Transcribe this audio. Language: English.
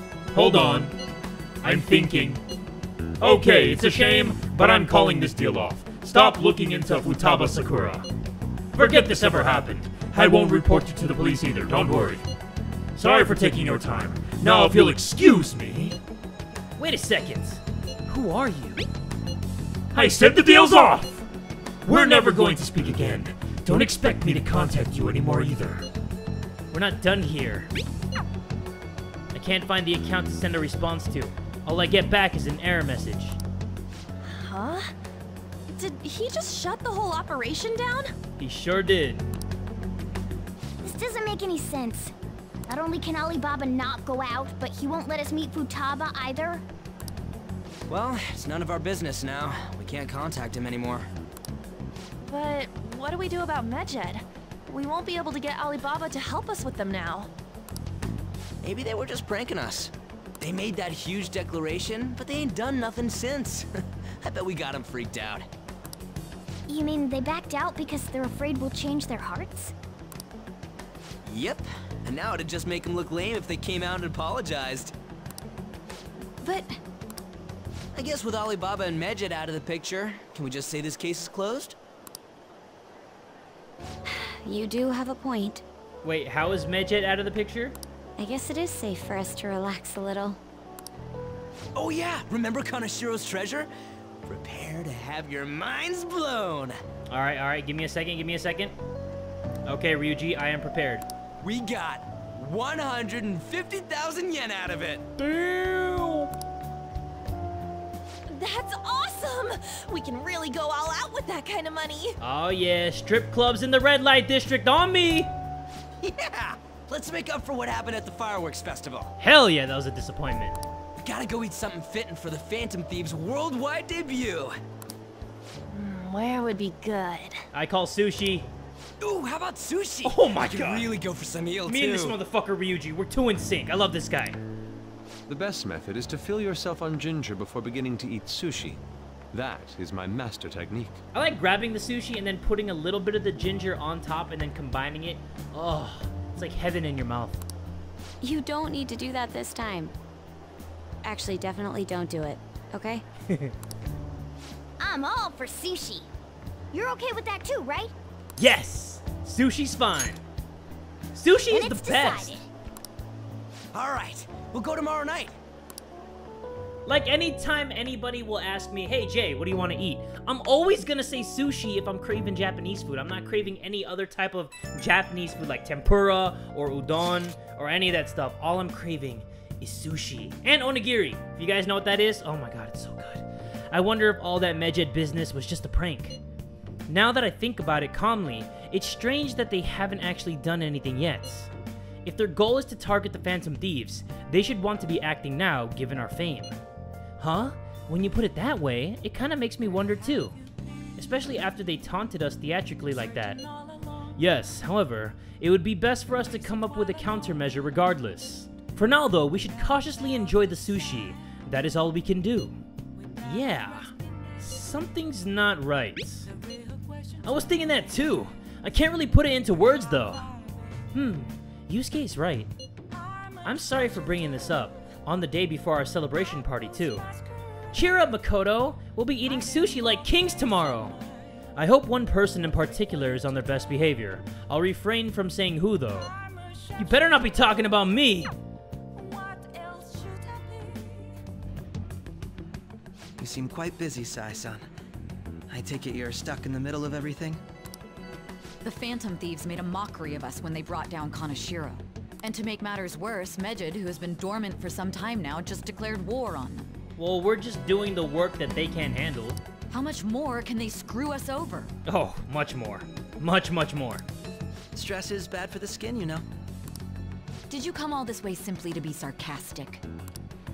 Hold on. I'm thinking. Okay, it's a shame, but I'm calling this deal off. Stop looking into Futaba Sakura. Forget this ever happened. I won't report you to the police either, don't worry. Sorry for taking your time. Now, if you'll excuse me. Wait a second. Who are you? I said the deal's off! We're never going to speak again. Don't expect me to contact you anymore either. We're not done here. I can't find the account to send a response to. All I get back is an error message. Huh? Did he just shut the whole operation down? He sure did. This doesn't make any sense. Not only can Alibaba not go out, but he won't let us meet Futaba either. Well, it's none of our business now. We can't contact him anymore. But what do we do about Medjed? We won't be able to get Alibaba to help us with them now. Maybe they were just pranking us. They made that huge declaration, but they ain't done nothing since. I bet we got them freaked out. You mean they backed out because they're afraid we'll change their hearts? Yep. And now it'd just make them look lame if they came out and apologized. But I guess with Alibaba and Medjed out of the picture, can we just say this case is closed? You do have a point. Wait, how is Medjed out of the picture? I guess it is safe for us to relax a little. Oh yeah, remember Kaneshiro's treasure? Prepare to have your minds blown. All right, all right. Give me a second. Give me a second. Okay, Ryuji, I am prepared. We got 150,000 yen out of it. that's awesome! We can really go all out with that kind of money. Oh yeah, strip clubs in the red light district on me. Yeah! Let's make up for what happened at the fireworks festival. Hell yeah, that was a disappointment. We gotta go eat something fitting for the Phantom Thieves worldwide debut. Hmm, where would be good? I call sushi. Ooh, how about sushi? Oh my we could God. really go for some eel Me too. and this motherfucker Ryuji, we're two in sync. I love this guy. The best method is to fill yourself on ginger before beginning to eat sushi. That is my master technique. I like grabbing the sushi and then putting a little bit of the ginger on top and then combining it. Oh, it's like heaven in your mouth. You don't need to do that this time. Actually, definitely don't do it, okay? I'm all for sushi. You're okay with that too, right? Yes, sushi's fine. Sushi And is the it's best. decided. All right, we'll go tomorrow night. Like anytime anybody will ask me, "Hey Jay, what do you want to eat?" I'm always gonna say sushi if I'm craving Japanese food. I'm not craving any other type of Japanese food like tempura or udon or any of that stuff. All I'm craving is sushi and onigiri. If you guys know what that is, oh my god, it's so good. I wonder if all that Medjed business was just a prank. Now that I think about it calmly, it's strange that they haven't actually done anything yet. If their goal is to target the Phantom Thieves, they should want to be acting now given our fame. Huh? When you put it that way, it kinda makes me wonder too. Especially after they taunted us theatrically like that. Yes, however, it would be best for us to come up with a countermeasure regardless. For now, though, we should cautiously enjoy the sushi. That is all we can do. Yeah, something's not right. I was thinking that too. I can't really put it into words though. Hmm, Yusuke's right. I'm sorry for bringing this up, on the day before our celebration party too. Cheer up, Makoto! We'll be eating sushi like kings tomorrow! I hope one person in particular is on their best behavior. I'll refrain from saying who though. You better not be talking about me! You seem quite busy, Sae-san. I take it you're stuck in the middle of everything? The Phantom Thieves made a mockery of us when they brought down Kaneshiro. And to make matters worse, Medjed, who has been dormant for some time now, just declared war on them. Well, we're just doing the work that they can't handle. How much more can they screw us over? Oh, much more. Much, much more. Stress is bad for the skin, you know. Did you come all this way simply to be sarcastic?